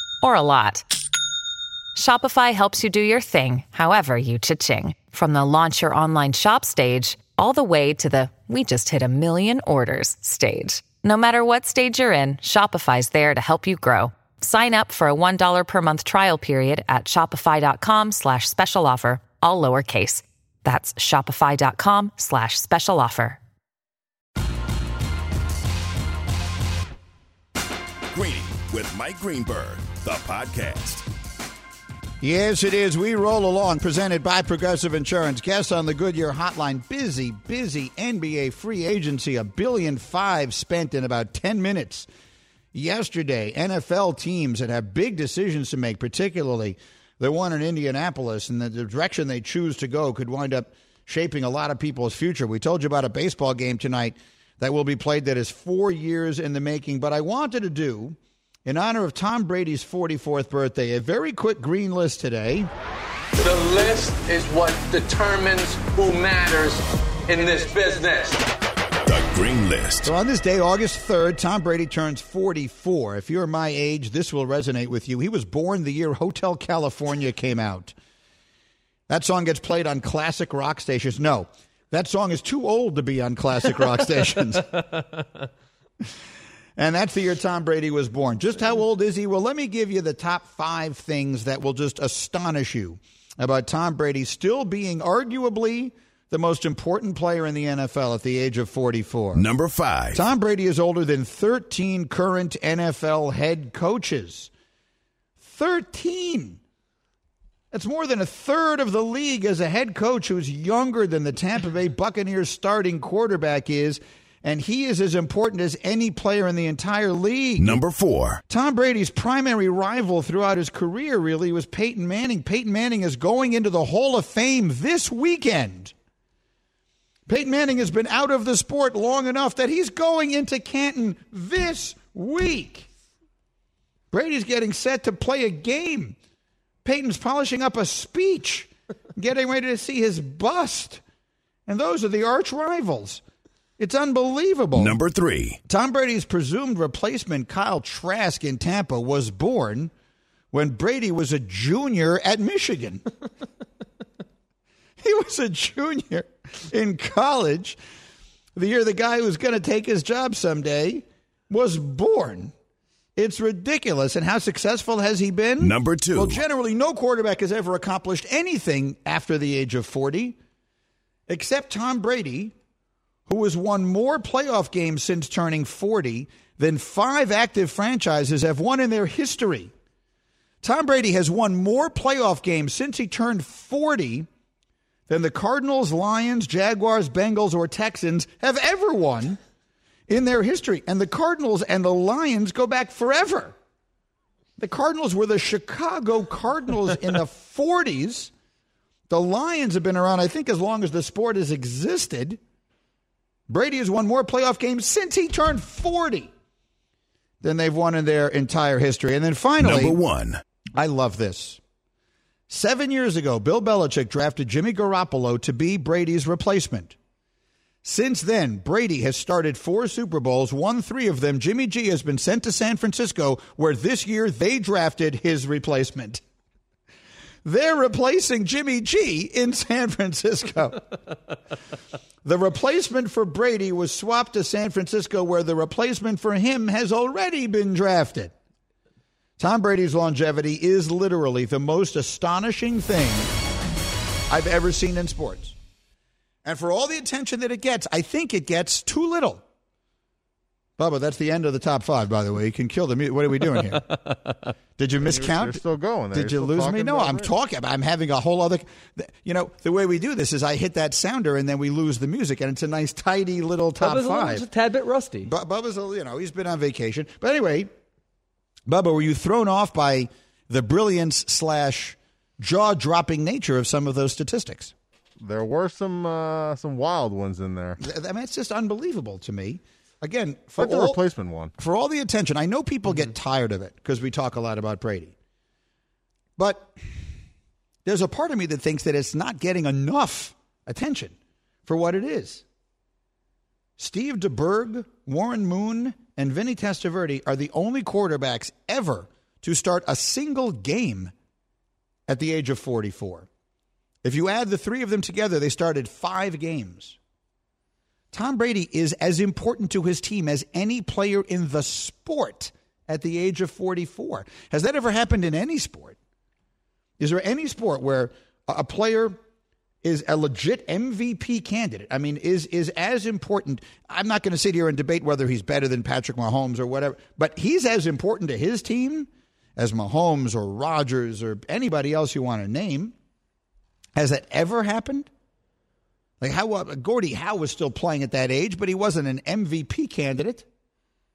or a lot, Shopify helps you do your thing, however you cha-ching. From the launch your online shop stage, all the way to the we just hit a million orders stage. No matter what stage you're in, Shopify's there to help you grow. Sign up for a $1 per month trial period at shopify.com slash special offer, all lowercase. That's shopify.com slash special offer. Greeny with Mike Greenberg, the podcast. Yes, it is. We roll along, presented by Progressive Insurance. Guests on the Goodyear Hotline. Busy, busy NBA free agency. A billion five spent in about 10 minutes. Yesterday, NFL teams that have big decisions to make, particularly the one in Indianapolis, and the direction they choose to go could wind up shaping a lot of people's future. We told you about a baseball game tonight that will be played that is four years in the making. But I wanted to do, in honor of Tom Brady's 44th birthday, a very quick green list today. The list is what determines who matters in this business. The Green List. So on this day, August 3rd, Tom Brady turns 44. If you're my age, this will resonate with you. He was born the year Hotel California came out. That song gets played on classic rock stations. No, that song is too old to be on classic rock stations. and that's the year Tom Brady was born. Just how old is he? Well, let me give you the top five things that will just astonish you about Tom Brady still being arguably the most important player in the NFL at the age of 44. Number five. Tom Brady is older than 13 current NFL head coaches. 13. That's more than a third of the league as a head coach who's younger than the Tampa Bay Buccaneers starting quarterback is, and he is as important as any player in the entire league. Number four. Tom Brady's primary rival throughout his career really was Peyton Manning. Peyton Manning is going into the Hall of Fame this weekend. Peyton Manning has been out of the sport long enough that he's going into Canton this week. Brady's getting set to play a game. Peyton's polishing up a speech, getting ready to see his bust. And those are the arch rivals. It's unbelievable. Number three. Tom Brady's presumed replacement, Kyle Trask in Tampa, was born when Brady was a junior at Michigan. he was a junior in college. The year the guy who's going to take his job someday was born. It's ridiculous. And how successful has he been? Number two. Well, generally, no quarterback has ever accomplished anything after the age of 40, except Tom Brady, who has won more playoff games since turning 40 than five active franchises have won in their history. Tom Brady has won more playoff games since he turned 40 than the Cardinals, Lions, Jaguars, Bengals, or Texans have ever won in their history. And the Cardinals and the Lions go back forever. The Cardinals were the Chicago Cardinals in the 40s. The Lions have been around, I think, as long as the sport has existed. Brady has won more playoff games since he turned 40 than they've won in their entire history. And then finally, Number one. I love this. Seven years ago, Bill Belichick drafted Jimmy Garoppolo to be Brady's replacement. Since then, Brady has started four Super Bowls, won three of them. Jimmy G has been sent to San Francisco, where this year they drafted his replacement. They're replacing Jimmy G in San Francisco. the replacement for Brady was swapped to San Francisco, where the replacement for him has already been drafted. Tom Brady's longevity is literally the most astonishing thing I've ever seen in sports. And for all the attention that it gets, I think it gets too little. Bubba, that's the end of the top five, by the way. You can kill the music. What are we doing here? Did you miscount? You're still going. There. Did You're you lose me? No, I'm Brady. talking. I'm having a whole other. You know, the way we do this is I hit that sounder and then we lose the music, and it's a nice, tidy little top Bubba's a little- five. just a tad bit rusty. Bu- Bubba's, a, you know, he's been on vacation. But anyway, Bubba, were you thrown off by the brilliance slash jaw dropping nature of some of those statistics? There were some uh, some wild ones in there. I mean, it's just unbelievable to me. Again, for Like the all, replacement one. for all the attention, I know people get tired of it because we talk a lot about Brady. But there's a part of me that thinks that it's not getting enough attention for what it is. Steve DeBerg Warren Moon and Vinny Testaverde are the only quarterbacks ever to start a single game at the age of 44. If you add the three of them together, they started five games. Tom Brady is as important to his team as any player in the sport at the age of 44. Has that ever happened in any sport? Is there any sport where a player is a legit MVP candidate? I mean, is is as important. I'm not going to sit here and debate whether he's better than Patrick Mahomes or whatever, but he's as important to his team as Mahomes or Rodgers or anybody else you want to name. Has that ever happened? Like how uh, Gordie Howe was still playing at that age, but he wasn't an MVP candidate.